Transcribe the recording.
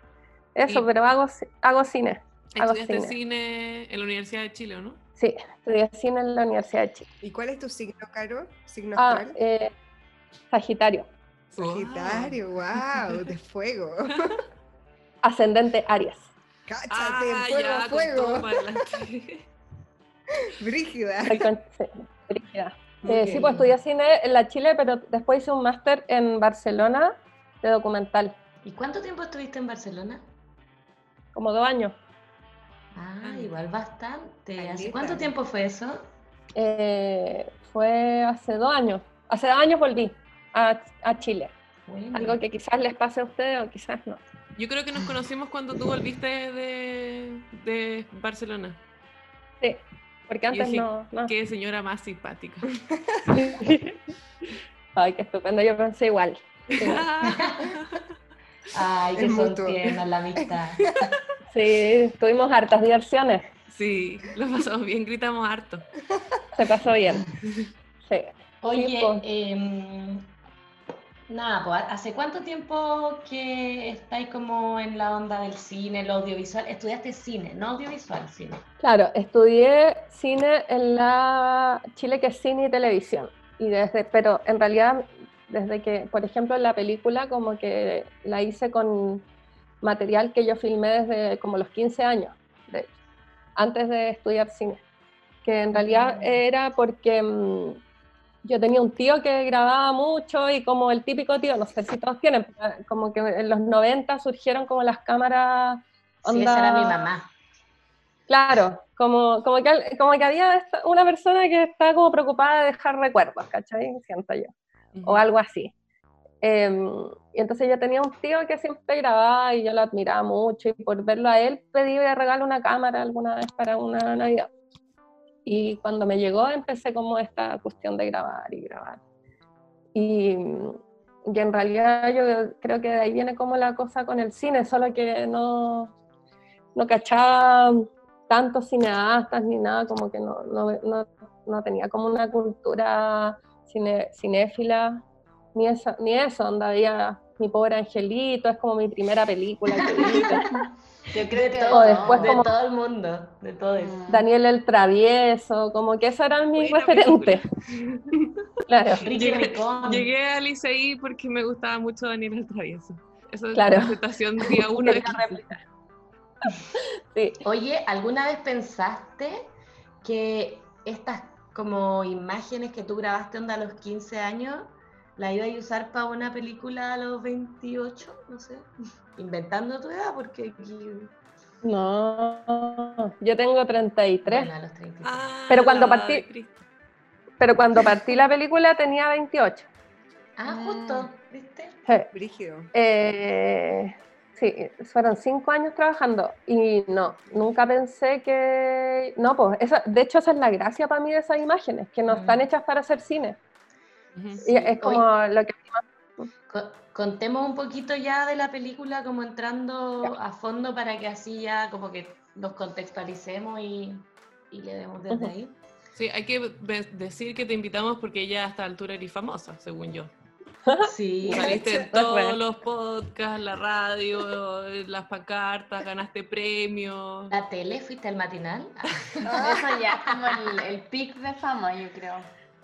Eso, Y- pero hago, hago cine. Hago Estudiaste cine. cine en la Universidad de Chile, ¿o no? Sí, estudié cine en la Universidad de Chile. ¿Y cuál es tu signo, Caro? ¿Signo Ah, actual? eh, Sagitario, Sagitario, wow, de fuego. ascendente Aries. Cáchate, Ah, fuego, ya, fuego. Brígida. Sí, brígida. Eh, sí, pues estudié cine en la Chile, pero después hice un máster en Barcelona de documental, ¿Y cuánto tiempo estuviste en Barcelona? como dos años. Ah, igual bastante. ¿Hace cuánto tiempo fue eso? Eh, fue hace dos años. Hace dos años volví a, a Chile. Bueno. Algo que quizás les pase a ustedes o quizás no. Yo creo que nos conocimos cuando tú volviste de, de Barcelona. Sí, porque antes dije, no. no. Qué señora más simpática. Ay, qué estupendo, yo pensé igual. Ay, mutuo. tiernas la amistad. Sí, tuvimos hartas diversiones. Sí, lo pasamos bien, gritamos harto. Se pasó bien. Sí. Oye, pues. Nada, pues, ¿hace cuánto tiempo que estáis como en la onda del cine, el audiovisual? Estudiaste cine, no audiovisual, cine. Claro, estudié cine en la Chile que es cine y televisión. Y desde, pero en realidad, desde que, por ejemplo, la película como que la hice con material que yo filmé desde como los 15 años, de hecho, antes de estudiar cine. Que en realidad Mm. era porque mm, yo tenía un tío que grababa mucho y como el típico tío, no sé si todos tienen, pero como que en los 90 surgieron como las cámaras Sí, esa era mi onda- mamá. Claro, como, como, que, como que había una persona que está como preocupada de dejar recuerdos, ¿cachai? Siento yo, o algo así. Em, y entonces yo tenía un tío que siempre grababa y yo lo admiraba mucho y por verlo a él pedí de regalo una cámara alguna vez para una Navidad. Y cuando me llegó empecé como esta cuestión de grabar y grabar. Y, en realidad yo creo que de ahí viene como la cosa con el cine, solo que no, no cachaba tantos cineastas ni nada, como que no, no, no, no tenía como una cultura cine, cinéfila, ni eso, ni eso, onda, veía Mi pobre angelito, es como mi primera película que. Yo creo que todo, después de como- todo el mundo, de todo eso. Mm. Daniel el Travieso, como que esos eran mis Buena referentes. Claro, Llegué-. Llegué al ICI porque me gustaba mucho Daniel el Travieso. Esa es Claro. la presentación día uno de sí. Oye, ¿alguna vez pensaste que estas como imágenes que tú grabaste onda a los 15 años la ibas a usar para una película a los 28? No sé. Inventando tu edad, porque aquí. No, yo tengo 33, Bueno, a los 33. Ah, Pero cuando partí- Cristo. pero cuando partí la película tenía 28. Ah, justo, ¿viste? Sí. Brígido. Eh, sí, fueron cinco años trabajando y no, nunca pensé que... No, pues, esa, de hecho esa es la gracia para mí de esas imágenes, que no están hechas para hacer cine. Y es como lo que... Contemos un poquito ya de la película, como entrando a fondo para que así ya como que nos contextualicemos y, y le demos desde Ujú. ahí. Sí, hay que decir que te invitamos porque ya a esta altura eres famosa, según yo. Sí, Saliste en todos los podcasts, la radio, las pancartas, ganaste premios. la tele, fuiste al matinal, Eso ya es como el, el pic de fama, yo creo.